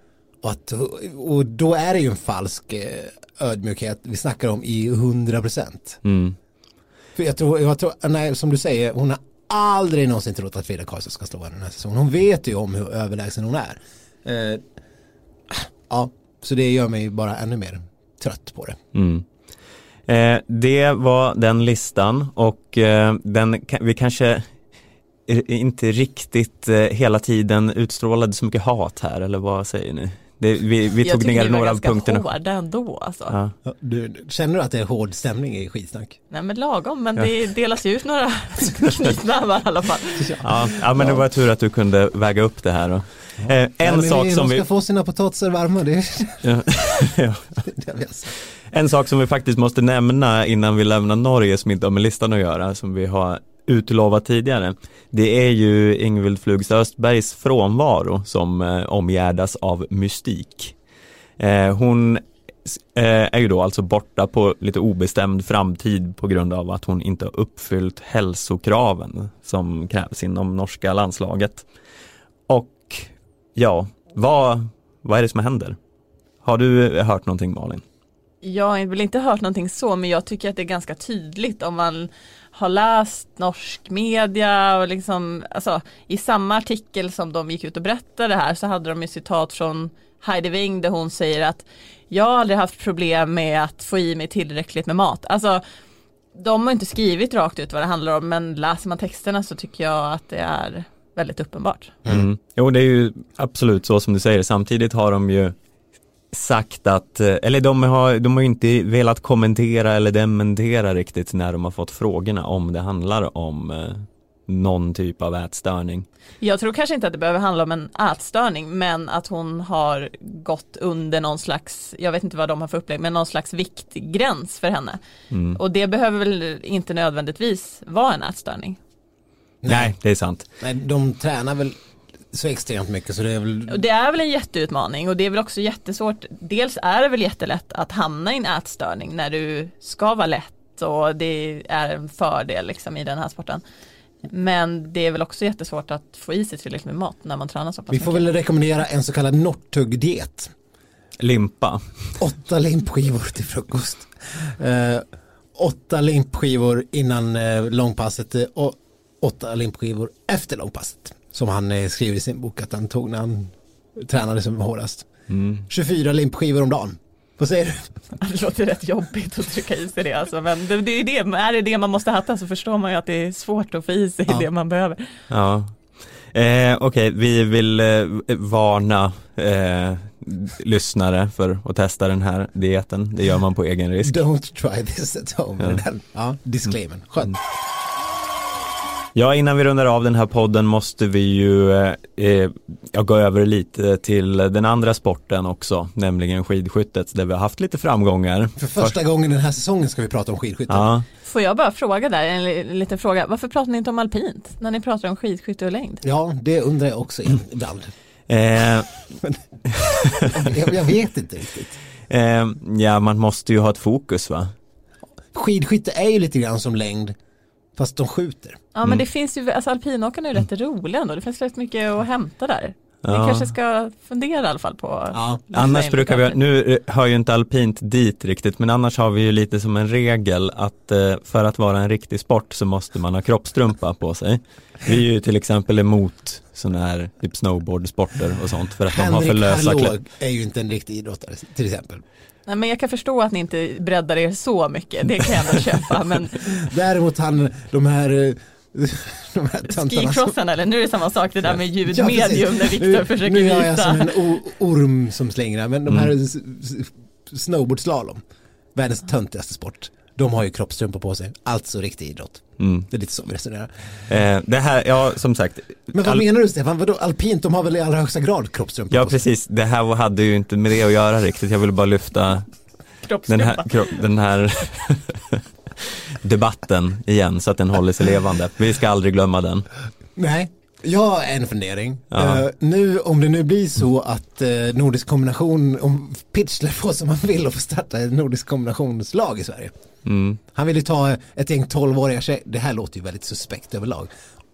Och, att, och då är det ju en falsk eh, ödmjukhet vi snackar om i 100 procent. Mm. För jag tror, jag tror nej, som du säger, hon har aldrig någonsin trott att Frida Karlsson ska slå henne den här säsongen. Hon vet ju om hur överlägsen hon är. Eh, ja, så det gör mig bara ännu mer trött på det. Mm. Eh, det var den listan och eh, den, vi kanske inte riktigt eh, hela tiden utstrålade så mycket hat här eller vad säger ni? Det, vi, vi tog ner några av punkterna. Jag tycker ändå alltså. Ja. Du, känner du att det är hård stämning i skitsnack? Nej men lagom, men det delas ju ut några knytnävar i alla fall. Ja, ja men det var tur att du kunde väga upp det här. Eh, en ja, sak som vi... ska få sina potatisar varma. Det... ja. ja. En sak som vi faktiskt måste nämna innan vi lämnar Norge som inte har med listan att göra, som vi har utlovat tidigare. Det är ju Ingvild Flugstad Östbergs frånvaro som eh, omgärdas av mystik. Eh, hon eh, är ju då alltså borta på lite obestämd framtid på grund av att hon inte har uppfyllt hälsokraven som krävs inom norska landslaget. Och ja, vad, vad är det som händer? Har du hört någonting Malin? Jag har väl inte hört någonting så men jag tycker att det är ganska tydligt om man har läst norsk media och liksom alltså, i samma artikel som de gick ut och berättade här så hade de ju citat från Heidi Wing där hon säger att jag har aldrig haft problem med att få i mig tillräckligt med mat. Alltså de har inte skrivit rakt ut vad det handlar om men läser man texterna så tycker jag att det är väldigt uppenbart. Mm. Jo, det är ju absolut så som du säger. Samtidigt har de ju sagt att, eh, eller de har, de har inte velat kommentera eller dementera riktigt när de har fått frågorna om det handlar om eh, någon typ av ätstörning. Jag tror kanske inte att det behöver handla om en ätstörning men att hon har gått under någon slags, jag vet inte vad de har för upplägg, men någon slags viktgräns för henne. Mm. Och det behöver väl inte nödvändigtvis vara en ätstörning. Nej, det är sant. Nej, de tränar väl så extremt mycket så det är väl Och det är väl en jätteutmaning och det är väl också jättesvårt. Dels är det väl jättelätt att hamna i en ätstörning när du ska vara lätt och det är en fördel liksom i den här sporten. Men det är väl också jättesvårt att få i sig tillräckligt med mat när man tränar så pass Vi får mycket. väl rekommendera en så kallad Northug-diet. Limpa. Åtta limpskivor till frukost. Eh, åtta limpskivor innan eh, långpasset eh, och åtta limpskivor efter långpasset. Som han eh, skriver i sin bok att han tog när han tränade som hårdast. Mm. 24 limpskivor om dagen. Vad säger du? Det låter rätt jobbigt att trycka i sig det alltså. Men det, det är det, är det det man måste äta så förstår man ju att det är svårt att få i sig Ja. det man behöver. Ja. Eh, Okej, vi vill eh, varna eh, lyssnare för att testa den här dieten. Det gör man på egen risk. Don't try this at home. Ja. Ja, den, ja disclaimer. Skönt. Ja, innan vi rundar av den här podden måste vi ju eh, eh, gå över lite till den andra sporten också, nämligen skidskyttet där vi har haft lite framgångar. För första gången den här säsongen ska vi prata om skidskytte. Ja, Får jag bara fråga där, en li- liten fråga. Varför pratar ni inte om alpint när ni pratar om skidskytte och längd? Ja, det undrar jag också ibland. eh, Jag, jag vet inte riktigt. eh, ja man måste ju ha ett fokus va? Skidskytte är ju lite grann som längd, fast de skjuter. Ja Mm. men det finns ju, alltså alpinåkarna är ju rätt roliga ändå. Det finns rätt mycket att hämta där. Vi Ja. kanske ska fundera i alla fall på Ja. Annars brukar vi, nu eh, hör ju inte alpint dit riktigt, men annars har vi ju lite som en regel att eh, för att vara en riktig sport så måste man ha kroppstrumpa på sig. Vi är ju till exempel emot sådana här typ snowboardsporter och sånt för att de har för Henrik lösa kläder. är ju inte en riktig idrottare till exempel. Nej men jag kan förstå att ni inte breddar er så mycket, det kan jag ändå köpa. Men Däremot han, de här, eh, de skicrossen eller nu är det samma sak det där med Ja, ljudmedium när Viktor Nu- försöker Nu gör jag som visa. en orm som slingrar, men de här Mm. snowboardslalom, världens töntigaste sport, de har ju kroppstrumpor på sig, alltså riktig idrott. Mm. Det är lite så vi resonerar. Eh, det här, ja som sagt. Men vad menar du Stefan, vadå alpint, de har väl i allra högsta grad kroppstrumpor Ja på sig? precis, det här hade ju inte med det att göra riktigt. Jag ville bara lyfta den här, kro- den här debatten igen så att den håller sig levande. Vi ska aldrig glömma den. Nej, jag har en fundering. Eh, nu, om det nu blir så att uh, nordisk kombination, om Pitchler får som han vill och får starta ett nordisk kombinationslag i Sverige. Mm. Han vill ju ta ett gäng 12-åriga tjejer, det här låter ju väldigt suspekt överlag.